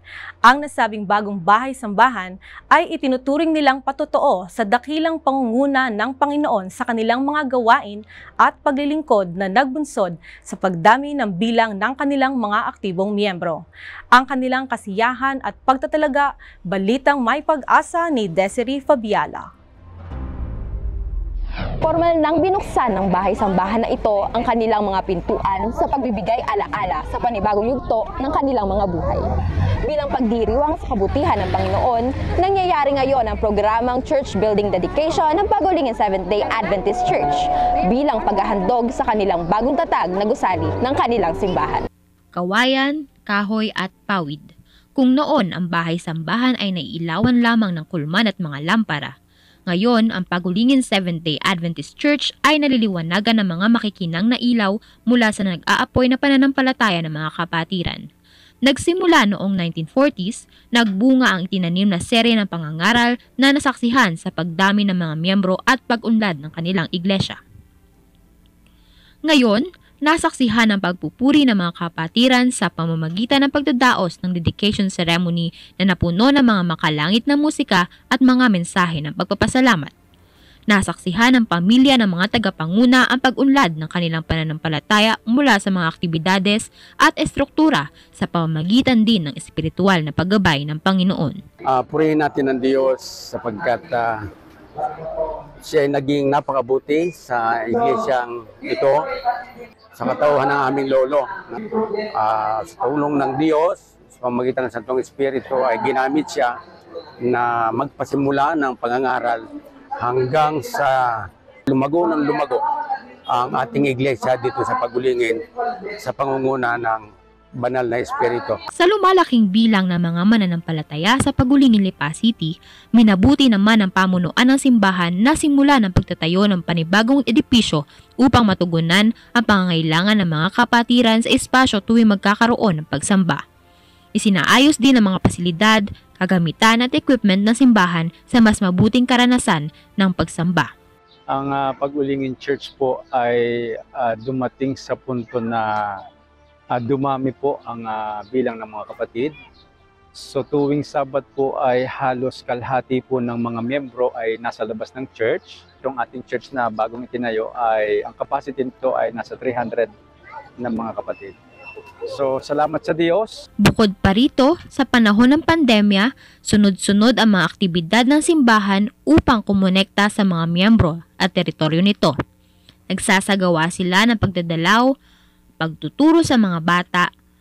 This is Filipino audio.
Ang nasabing bagong bahay-sambahan ay itinuturing nilang patotoo sa dakilang pangunguna ng Panginoon sa kanilang mga gawain at paglilingkod na nagbunsod sa pagdami ng bilang ng kanilang mga aktibong miyembro. Ang kanilang kasiyahan at pagtatalaga, balitang may pag-asa ni Desiree Fabiala. Formal nang binuksan ng bahay-sambahan na ito ang kanilang mga pintuan sa pagbibigay alaala sa panibagong yugto ng kanilang mga buhay. Bilang pagdiriwang sa kabutihan ng Panginoon, nangyayari ngayon ang programang Church Building Dedication ng Pagulingin Seventh-day Adventist Church bilang paghahandog sa kanilang bagong tatag na gusali ng kanilang simbahan. kawayan, kahoy at pawid. Kung noon ang bahay-sambahan ay naiilawan lamang ng kulman at mga lampara, ngayon ang Pagulingin Seventh-day Adventist Church ay naliliwanagan ng mga makikinang na ilaw mula sa nag-aapoy na pananampalataya ng mga kapatiran. Nagsimula noong 1940s, nagbunga ang itinanim na serye ng pangangaral na nasaksihan sa pagdami ng mga miyembro at pag-unlad ng kanilang iglesia. Ngayon, nasaksihan ang pagpupuri ng mga kapatiran sa pamamagitan ng pagdadaos ng dedication ceremony na napuno ng mga makalangit na musika at mga mensahe ng pagpapasalamat. Nasaksihan ng pamilya ng mga tagapanguna ang pag-unlad ng kanilang pananampalataya mula sa mga aktibidades at estruktura sa pamamagitan din ng espiritual na paggabay ng Panginoon. Uh, purihin natin ang Diyos sapagkat uh, siya ay naging napakabuti sa iglesyang ito sa katauhan ng aming lolo. Uh, sa tulong ng Diyos, sa pamagitan ng Santong Espiritu ay ginamit siya na magpasimula ng pangangaral hanggang sa lumago ng lumago ang ating iglesia dito sa Pagulingin sa pangunguna ng banal na espiritu. Sa lumalaking bilang ng mga mananampalataya sa Pagulingin Lipa City, minabuti naman ang pamunuan ng simbahan na simula ng pagtatayo ng panibagong edipisyo upang matugunan ang pangangailangan ng mga kapatiran sa espasyo tuwing magkakaroon ng pagsamba. Isinaayos din ang mga pasilidad, kagamitan at equipment ng simbahan sa mas mabuting karanasan ng pagsamba. Ang uh, Pag-ulingin Church po ay uh, dumating sa punto na uh, dumami po ang uh, bilang ng mga kapatid. So tuwing Sabat po ay halos kalhati po ng mga miyembro ay nasa labas ng church. Itong ating church na bagong itinayo ay ang capacity nito ay nasa 300 ng mga kapatid. So, salamat sa Diyos. Bukod pa rito, sa panahon ng pandemya, sunod-sunod ang mga aktibidad ng simbahan upang kumonekta sa mga miyembro at teritoryo nito. Nagsasagawa sila ng pagdadalaw, pagtuturo sa mga bata,